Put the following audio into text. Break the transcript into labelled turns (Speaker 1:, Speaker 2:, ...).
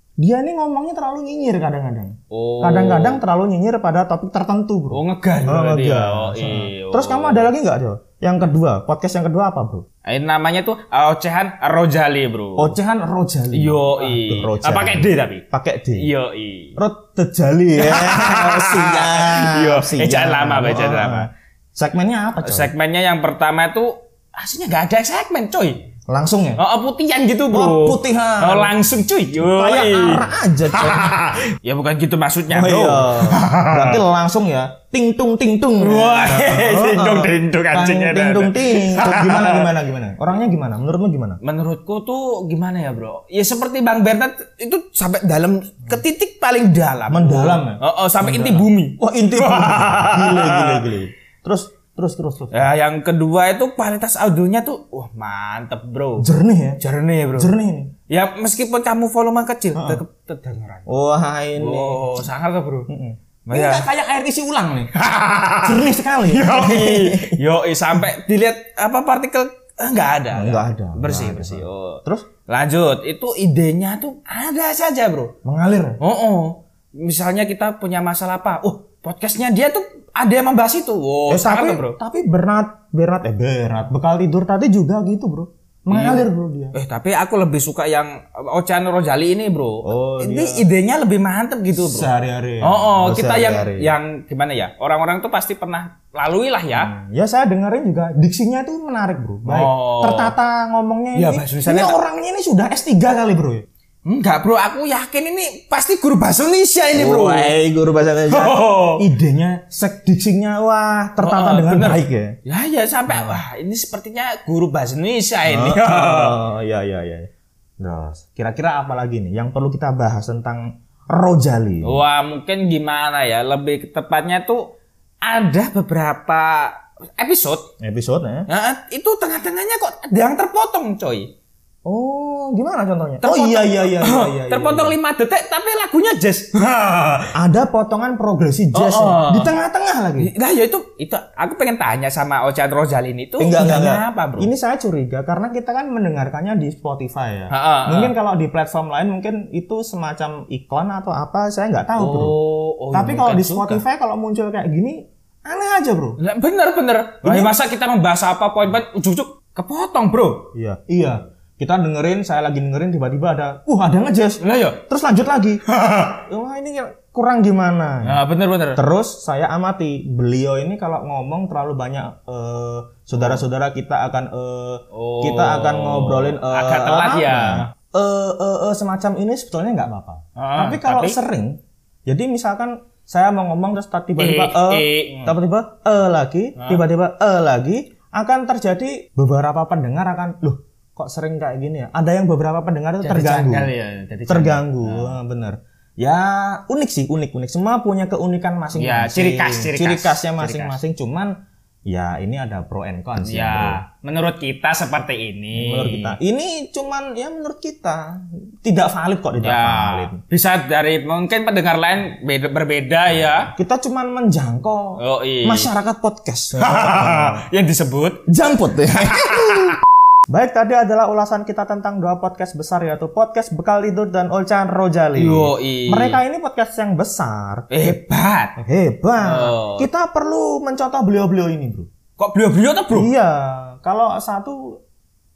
Speaker 1: dia nih ngomongnya terlalu nyinyir kadang-kadang
Speaker 2: Oh.
Speaker 1: kadang-kadang terlalu nyinyir pada topik tertentu bro
Speaker 2: Oh ngegan
Speaker 1: Oh,
Speaker 2: berarti
Speaker 1: iya.
Speaker 2: ya. Oh, iya.
Speaker 1: terus kamu ada lagi nggak Del? yang kedua podcast yang kedua apa bro
Speaker 2: Eh, namanya tuh Ocehan Rojali bro.
Speaker 1: ocehan rojali
Speaker 2: Yo
Speaker 1: Aduh, Oh, Rojali.
Speaker 2: Ah, pakai D Iya. tapi.
Speaker 1: pakai D
Speaker 2: Yo
Speaker 1: Rot Tejali ya. siap.
Speaker 2: Iya,
Speaker 1: siap.
Speaker 2: ejaan lama, ejaan lama.
Speaker 1: Oh, Segmennya apa, coy?
Speaker 2: Segmennya yang pertama itu aslinya nggak ada segmen coy.
Speaker 1: Langsung ya?
Speaker 2: Oh, oh, putihan gitu bro.
Speaker 1: Oh, putihan.
Speaker 2: Oh iya. langsung cuy. Yo
Speaker 1: Kayak arah aja, coy.
Speaker 2: Ya bukan gitu maksudnya
Speaker 1: Oh,
Speaker 2: bro.
Speaker 1: iya. Berarti langsung ya. Ting tung ting tung.
Speaker 2: Wah,
Speaker 1: Oh,
Speaker 2: dindung
Speaker 1: oh.
Speaker 2: dindung anjingnya.
Speaker 1: Ting
Speaker 2: ada.
Speaker 1: tung ting. Gimana gimana gimana? Orangnya gimana? Menurutmu gimana?
Speaker 2: Menurutku tuh gimana ya bro? Ya seperti Bang Bernard itu sampai dalam ke titik paling dalam.
Speaker 1: Mendalam ya?
Speaker 2: Oh, oh, sampai inti bumi.
Speaker 1: Wah, inti Gile gile gile. Terus terus terus terus.
Speaker 2: Ya, yang kedua itu kualitas audionya tuh, wah mantep bro.
Speaker 1: Jernih ya?
Speaker 2: Jernih bro.
Speaker 1: Jernih nih.
Speaker 2: Ya meskipun kamu volume kecil, tetap terdengaran.
Speaker 1: Wah, Iya. ini.
Speaker 2: Oh, sangat tuh bro.
Speaker 1: Hmm. Ini
Speaker 2: Ya.
Speaker 1: nggak kayak air isi ulang nih. Jernih sekali.
Speaker 2: Yoi, yoi sampai dilihat apa partikel eh, nggak ada.
Speaker 1: Enggak ada.
Speaker 2: Bersih bersih. Oh.
Speaker 1: Terus
Speaker 2: Lanjut, itu idenya tuh ada saja bro.
Speaker 1: mengalir.
Speaker 2: Oh, oh. misalnya kita punya masalah apa? Oh, podcastnya dia tuh ada yang membahas itu. Wow,
Speaker 1: Eh, tapi
Speaker 2: sangat tuh bro.
Speaker 1: tapi Bernard Bernard eh Bernard bekal tidur tadi juga gitu bro mengalir bro dia
Speaker 2: Eh tapi aku lebih suka yang eh, Ocean Rojali ini bro.
Speaker 1: Oh,
Speaker 2: ini idenya lebih mantep gitu bro.
Speaker 1: sehari-hari
Speaker 2: Oh, iya. oh, kita yang yang gimana ya? Orang-orang tuh pasti pernah lalui lah ya.
Speaker 1: ya saya dengerin juga diksinya itu menarik bro baik
Speaker 2: Oh.
Speaker 1: tertata ngomongnya
Speaker 2: Ya,
Speaker 1: ini
Speaker 2: bahasa Indonesia-
Speaker 1: ini orangnya ini sudah S3 kali bro ya
Speaker 2: Enggak bro, aku yakin ini pasti guru bahasa Indonesia ini bro.
Speaker 1: guru bahasa Indonesia
Speaker 2: Oh.
Speaker 1: idenya sek diksinya wah tertata
Speaker 2: Oh,
Speaker 1: dengan
Speaker 2: bener.
Speaker 1: baik ya
Speaker 2: Ya ya sampai wah ini sepertinya guru bahasa Indonesia ini.
Speaker 1: oh ya ya ya terus kira-kira apa lagi nih yang perlu kita bahas tentang Rojali
Speaker 2: Wah mungkin gimana ya? Lebih tepatnya tuh ada beberapa episode
Speaker 1: episode ya
Speaker 2: Nah, itu tengah-tengahnya kok ada yang terpotong coy.
Speaker 1: Oh, gimana contohnya?
Speaker 2: Terpotong-
Speaker 1: oh iya iya iya iya. iya, iya.
Speaker 2: Terpotong lima detik tapi lagunya jazz.
Speaker 1: Ada potongan progresi jazz
Speaker 2: Oh,
Speaker 1: ya.
Speaker 2: oh.
Speaker 1: di tengah-tengah lagi.
Speaker 2: Nah ya itu itu aku pengen tanya sama Ocean Rosalin itu
Speaker 1: Enggak, enggak,
Speaker 2: idenya
Speaker 1: enggak.
Speaker 2: apa bro?
Speaker 1: Ini saya curiga karena kita kan mendengarkannya di Spotify ya.
Speaker 2: Ha, ha, ha.
Speaker 1: Mungkin kalau di platform lain mungkin itu semacam iklan atau apa, saya nggak tahu, Bro.
Speaker 2: oh, oh,
Speaker 1: Tapi kalau
Speaker 2: bukan
Speaker 1: di
Speaker 2: juga.
Speaker 1: Spotify kalau muncul kayak gini, aneh aja, Bro.
Speaker 2: Lah, bener bener. Wah, ya masa kita membahas apa poin poin ujuk kepotong bro?
Speaker 1: Iya. Iya. Kita dengerin, saya lagi dengerin tiba-tiba ada, uh ada ngejazz.
Speaker 2: Lah ya.
Speaker 1: Terus lanjut lagi. Wah, ini kurang gimana? ya?
Speaker 2: Nah, bener bener.
Speaker 1: Terus saya amati beliau ini kalau ngomong terlalu banyak eh, saudara-saudara kita akan eh,
Speaker 2: Oh.
Speaker 1: kita akan ngobrolin eh,
Speaker 2: Agak telat
Speaker 1: apa?
Speaker 2: ya.
Speaker 1: Eh, eh, eh, semacam ini sebetulnya nggak apa-apa.
Speaker 2: Ah,
Speaker 1: tapi kalau
Speaker 2: tapi-
Speaker 1: sering, jadi misalkan saya mau ngomong terus tiba-tiba
Speaker 2: Eh,
Speaker 1: eh,
Speaker 2: eh. Ah.
Speaker 1: tiba-tiba eh lagi, tiba-tiba eh lagi, akan terjadi beberapa pendengar akan loh kok sering kayak gini ya. Ada yang beberapa pendengar itu terganggu
Speaker 2: Janggal ya. Jadi
Speaker 1: terganggu
Speaker 2: Nah.
Speaker 1: Ah, bener ya unik sih unik unik semua punya keunikan masing-masing
Speaker 2: Ya, ciri khas, ciri khas.
Speaker 1: khasnya
Speaker 2: Ciri khas.
Speaker 1: masing-masing cuman ya ini ada pro and cons
Speaker 2: Ya, menurut kita seperti ini.
Speaker 1: bro. menurut kita ini cuman ya menurut kita tidak valid kok tidak
Speaker 2: Ya,
Speaker 1: valid
Speaker 2: bisa dari mungkin pendengar lain beda, berbeda ya.
Speaker 1: kita cuman menjangkau
Speaker 2: Oh iya.
Speaker 1: masyarakat podcast
Speaker 2: yang disebut
Speaker 1: jamput Baik, tadi adalah ulasan kita tentang dua podcast besar yaitu podcast Bekal Tidur dan Olcan Rojali.
Speaker 2: Yoi.
Speaker 1: Mereka ini podcast yang besar,
Speaker 2: hebat.
Speaker 1: Hebat.
Speaker 2: Oh.
Speaker 1: Kita perlu mencontoh beliau-beliau ini, Bro.
Speaker 2: Kok beliau-beliau tuh, Bro?
Speaker 1: Iya, kalau satu